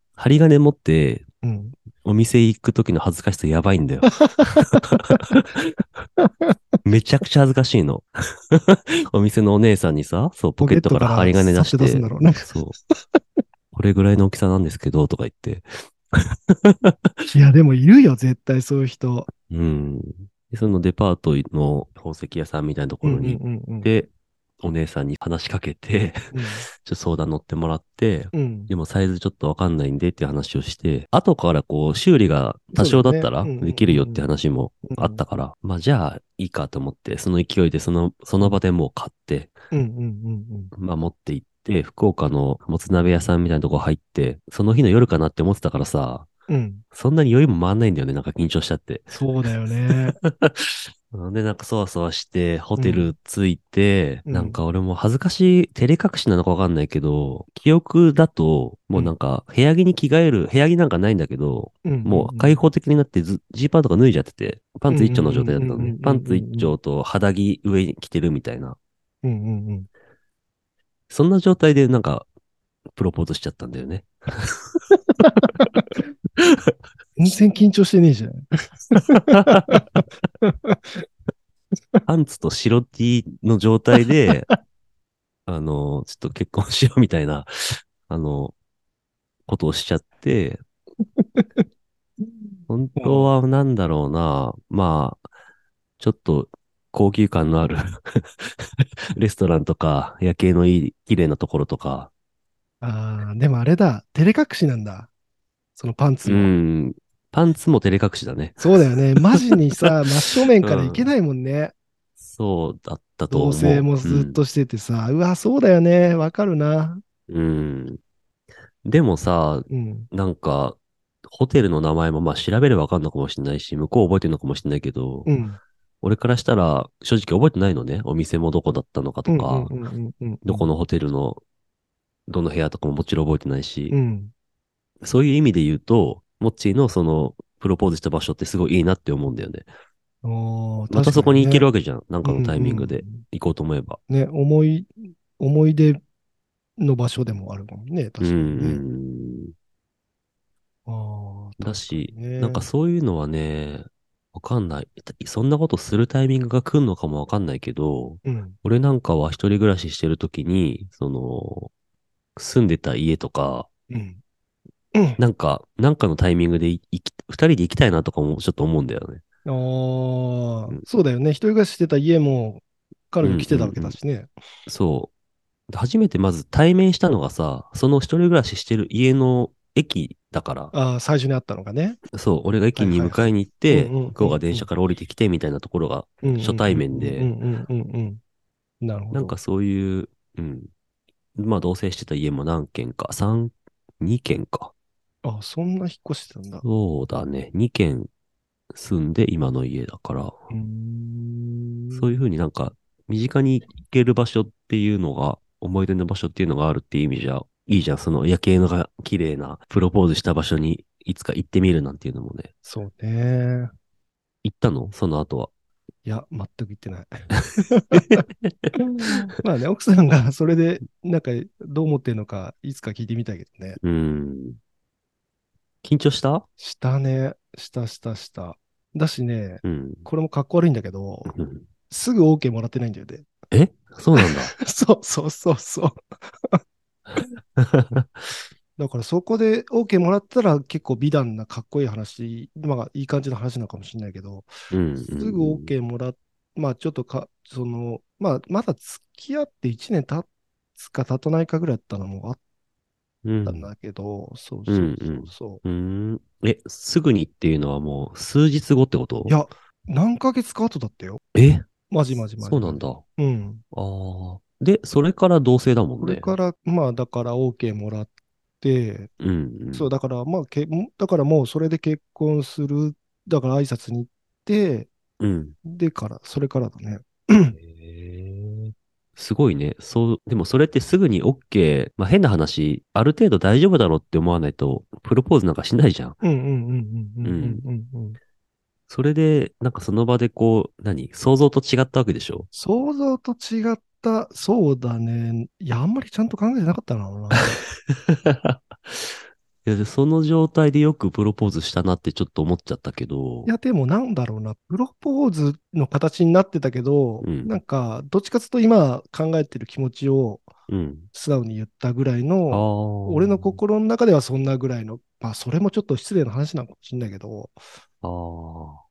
針金持ってうん。お店行く時の恥ずかしさやばい んだよ。めちゃくちゃ恥ずかしいの。 お店のお姉さんにさ、そう、ポケットから針金出しポケットから差し出すんだろうねて、そう。これぐらいの大きさなんですけど、とか言って。いや、でもいるよ、絶対そういう人。うん。でそのデパートの宝石屋さんみたいなところに行っうんうんうん。て、お姉さんに話しかけて、 ちょっと相談乗ってもらって、うん。でもサイズちょっとわかんないんでっていう話をして、後からこう修理が多少だっそたらうだねうんうんうんできるよって話もうんあったから、まあじゃあいいかと思って、その勢いでその、その場でもう買って、うんうんうんまあ持って行って、福岡のもつ鍋屋さんみたいなとこ入って、その日の夜かなって思ってたからさ、うん。うん。そんなに余裕も回んないんだよね、なんか緊張しちゃって。そうだよね。うんで、なんかそわそわして、ホテル着いて、うんなんか俺も恥ずかしい、照れ隠しなのかわかんないけど、記憶だと、もうなんか部屋着に着替える、部屋着なんかないんだけど、もう開放的になってずジーパンとか脱いじゃってて、パンツ一丁の状態だったのうんうんうんうんうんねう。んパンツ一丁と肌着上に着てるみたいな。うんうんうん。そんな状態でなんか、プロポーズしちゃったんだよね。全然緊張してねえじゃん。パンツと白 T の状態 で、あの、ちょっと結婚しようみたいな、あの、ことをしちゃって、本当はなんだろうな、まあ、ちょっと高級感のある レストランとか、夜景のいい、綺麗なところとか、ああ、でもあれだ。照れ隠しなんだ。そのパンツうも。ん、パンツも照れ隠しだね。そうだよ ね。マジにさ、真正面からいけないもんね。そうだったと思同う。棲もずっとしててさ、うわ、そうだよね。わかるな。うん。うん。でもさ、うん。なんか、ホテルの名前もまあ調べればわかんのかもしれないし、向こう覚えてるのかもしれないけど、うん。俺からしたら正直覚えてないのね。お店もどこだったのかとか、うんうんうんうんうんどこのホテルの、どの部屋とかももちろん覚えてないし、うん。そういう意味で言うと、モッチーのその、プロポーズした場所ってすごいいいなって思うんだよね。おーまたそこに行けるわけじゃん。なん確かかにねのタイミングうでんうん行こうと思えば。ね、思い、思い出の場所でもあるもんね、う確んかうにね。ん。ああ、だし、確かにねなんかそういうのはね、わかんない。そんなことするタイミングが来るのかもわかんないけど、うん。俺なんかは一人暮らししてる時に、その、住んでた家とか、うん。なんか、なんかのタイミングでい行き、二人で行きたいなとかもちょっと思うんだよね。ああうん、そうだよね。一人暮らししてた家も、彼女来てたわけだしね。そう。初めてまず対面したのがさ、その一人暮らししてる家の駅だから、ああ、最初にあったのがね。そう、俺が駅に迎えに行って、はいはいはいうんうんうんうん向こうが電車から降りてきてみたいなところが、うんうん初対面でうんうんうんうんうん。なるほど。なんか、そういう、うん。まあ同棲してた家も何軒か、三、二軒か。あ、そんな引っ越してたんだ。そうだね。2軒住んで今の家だから、うーんそういうふうになんか、身近に行ける場所っていうのが、思い出の場所っていうのがあるっていう意味じゃ、いいじゃん。その夜景のが綺麗な、プロポーズした場所にいつか行ってみるなんていうのもね。そうね。行ったのその後は。いや、全く行って ない。まあね、奥さんがそれで、なんか、どう思ってるのか、いつか聞いてみたいけどね。うーん。緊張したしたね、したしたした。だしね、うん。これもかっこ悪いんだけど、うんすぐ OK もらってないんだよね。 えそうなん だ。そうそうそうそう。だからそこで OK もらったら結構美談なかっこいい話、まあいい感じの話なのかもしれないけど、うんすぐ OK もらっ、まあちょっとか、その、まあまだ付き合って1年経つか経たないかぐらいだったのもあっうんたんだけど、そうそうそうそう。うん。うーん。え、すぐにっていうのはもう数日後ってこといや、何ヶ月か後だったよ。えマジマジマジ。そうなんだ。あうん。あ。で、それから同棲だもんこね。れから、まあだから OK もらって、うん、うん。そう、だから、まあけ、だからもうそれで結婚する、だから挨拶に行って、うん。でから、それからだね。すごいね。そう、でもそれってすぐに OK、まあ変な話、ある程度大丈夫だろうって思わないと、プロポーズなんかしないじゃん。うんうんうんうんうんうんうんうん。それで、なんかその場でこう、何想像と違ったわけで しょ想像と違った、そうだね。いや、あんまりちゃんと考えてなかったな。 いやでその状態でよくプロポーズしたなってちょっと思っちゃったけどい、や、でもなんだろうな。プロポーズの形になってたけど、うんなんか、どっちかというと今考えてる気持ちをうん。素直に言ったぐらいああ。の、俺俺の心の中ではそんなぐらいの、まあ、それもちょっと失礼な話なのかもしれないけど、あ